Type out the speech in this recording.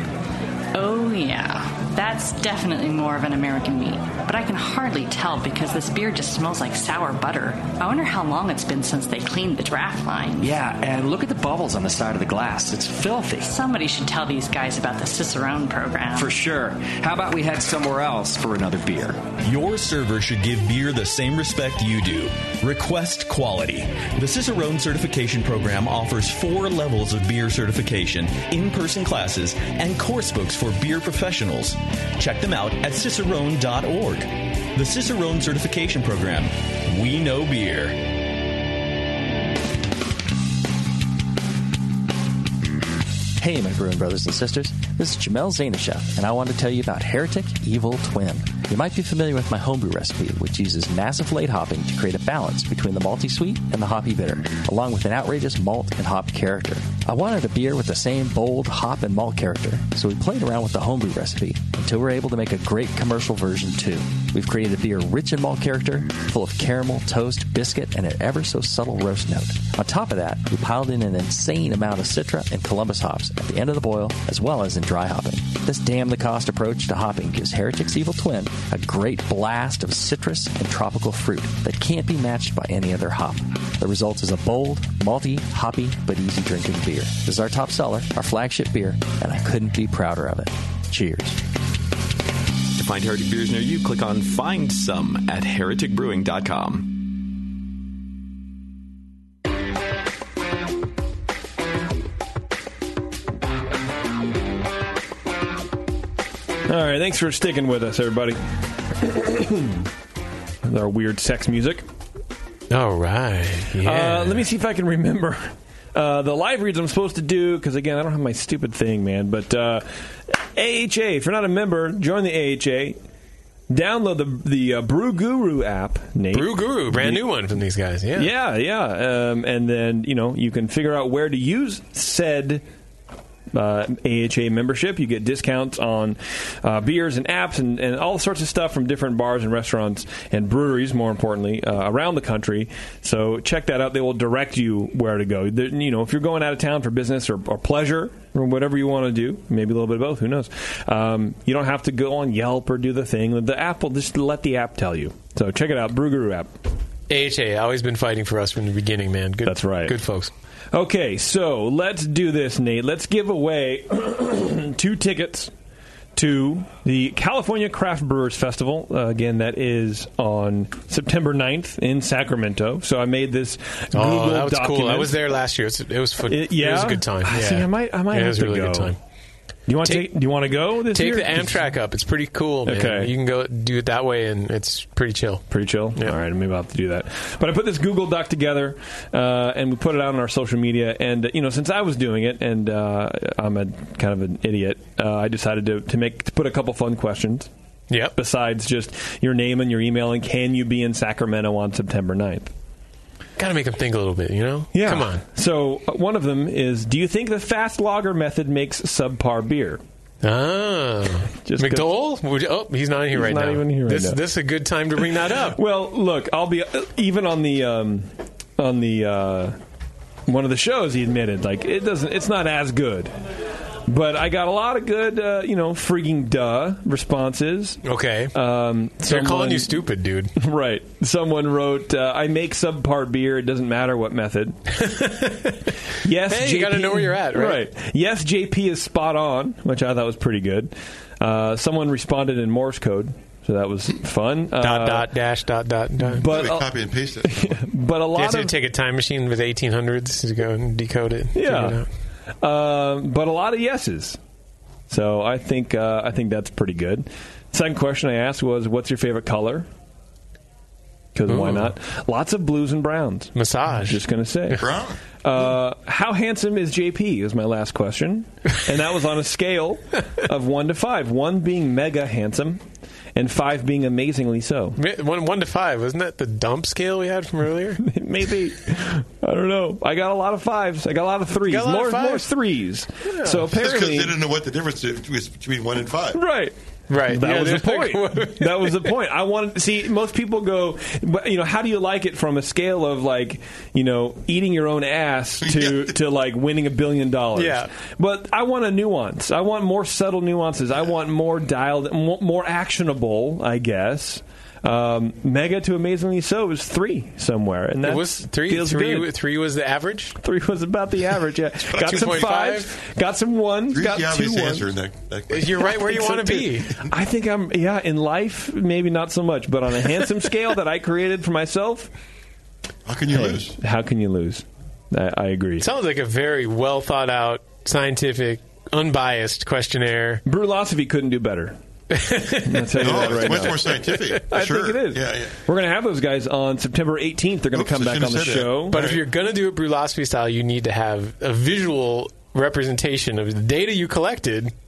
Oh, yeah. That's definitely more of an American meat. But I can hardly tell because this beer just smells like sour butter. I wonder how long it's been since they cleaned the draft line. Yeah, and look at the bubbles on the side of the glass. It's filthy. Somebody should tell these guys about the Cicerone program. For sure. How about we head somewhere else for another beer? Your server should give beer the same respect you do. Request quality. The Cicerone certification program offers four levels of beer certification, in person classes, and course books for beer professionals. Check them out at cicerone.org. The Cicerone certification program. We know beer. Hey, my brewing brothers and sisters. This is Jamel Zanishev, and I want to tell you about Heretic Evil Twin. You might be familiar with my homebrew recipe, which uses massive late hopping to create a balance between the malty sweet and the hoppy bitter, along with an outrageous malt and hop character. I wanted a beer with the same bold hop and malt character, so we played around with the homebrew recipe until we were able to make a great commercial version too. We've created a beer rich in malt character, full of caramel, toast, biscuit, and an ever so subtle roast note. On top of that, we piled in an insane amount of Citra and Columbus hops at the end of the boil, as well as in dry hopping. This damn the cost approach to hopping gives Heretic's Evil Twin a great blast of citrus and tropical fruit that can't be matched by any other hop. The result is a bold, malty, hoppy, but easy drinking beer. This is our top seller, our flagship beer, and I couldn't be prouder of it. Cheers. To find heretic beers near you, click on Find Some at hereticbrewing.com. All right, thanks for sticking with us, everybody. With our weird sex music. All right. Uh, let me see if I can remember Uh, the live reads I'm supposed to do, because again, I don't have my stupid thing, man. But uh, AHA, if you're not a member, join the AHA. Download the the uh, Brew Guru app, Nate. Brew Guru, brand new one from these guys. Yeah. yeah, yeah. Um, and then you know you can figure out where to use said uh, AHA membership. You get discounts on uh, beers and apps and, and all sorts of stuff from different bars and restaurants and breweries, more importantly, uh, around the country. So check that out. They will direct you where to go. There, you know, if you're going out of town for business or, or pleasure or whatever you want to do, maybe a little bit of both, who knows? Um, you don't have to go on Yelp or do the thing. The app will just let the app tell you. So check it out, Brew Guru app. AHA always been fighting for us from the beginning, man. Good, That's right. Good folks. Okay, so let's do this, Nate. Let's give away two tickets to the California Craft Brewers Festival. Uh, again, that is on September 9th in Sacramento. So I made this Google oh, that was document. cool. I was there last year. It's, it was fun. It- yeah? it was a good time. I yeah. see, I might- I might Yeah, have it was to a really go. good time. Do you want to take, Do you want to go this Take year? the Amtrak up. It's pretty cool. Man. Okay. you can go do it that way, and it's pretty chill. Pretty chill. All right, maybe I'll have to do that. But I put this Google Doc together, uh, and we put it out on our social media. And uh, you know, since I was doing it, and uh, I'm a kind of an idiot, uh, I decided to, to make to put a couple fun questions. Yep. Besides just your name and your email, and can you be in Sacramento on September 9th? Got to make them think a little bit, you know? Yeah. Come on. So uh, one of them is: Do you think the fast lager method makes subpar beer? Ah. Just 'cause- McDowell? Would you- oh, he's not in here He's right not now. even here right this, now. This is a good time to bring that up. Well, look, I'll be even on the um, on the uh, one of the shows. He admitted like it doesn't. It's not as good. But I got a lot of good, uh, you know, freaking duh responses. Okay. Um, They're calling someone- you stupid, dude. Right. Someone wrote, uh, "I make subpar beer. It doesn't matter what method." yes, Hey, you gotta know where you're at, right? Yes, JP is spot on, which I thought was pretty good. Uh, someone responded in Morse code, so that was fun. Uh, dot, dot, dash, dot, dot, dot. but They a- copy and paste it. but a You lot have to of take a time machine with 1800s to go and decode it. figure it yeah, out. um, but a lot of yeses. So I think uh, I think that's pretty good. Second question I asked was, "What's your favorite color?" Because why Ooh. not? Lots of blues and browns. Massage. Just gonna say. Brown. Uh, how handsome is JP? Was my last question, and that was on a scale of one to five. One being mega handsome, and five being amazingly so. Mi- One, one to five, wasn't that the dump scale we had from earlier? Maybe I don't know. I got a lot of fives. I got a lot of threes. Got a lot of more, fives. more threes. So Just because apparently, they didn't know what the difference was between one and five. Right. Right. That Yeah, was the they're like, point. what- that was the point. I wanted see most people go, but you know, how do you like it from a scale of like you know eating your own ass to to like winning a billion dollars? Yeah. But I want a nuance. I want more subtle nuances. I want more dialed, mo- more actionable. I guess. Um, mega to amazingly so is three somewhere, and that It was three. Feels Three, good. three was the average. Three was about the average. Yeah, got some 2.5. fives, got some ones, Three got is the two obvious ones. answer in that, that question. You're right where you think so, want to too. be. I think I'm yeah, in life maybe not so much, but on a handsome scale that I created for myself, How can you lose? how can you lose? I, I agree. Sounds like a very well thought out, scientific, unbiased questionnaire. Brewlosophy couldn't do better. I'll tell you No, that it's right much now. more scientific. I sure. think it is. Yeah, yeah. We're going to have those guys on September 18th. They're going to Oops, come I back shouldn't on the have said that. show. But if you're going to do it brulosophy style, you need to have a visual representation of the data you collected.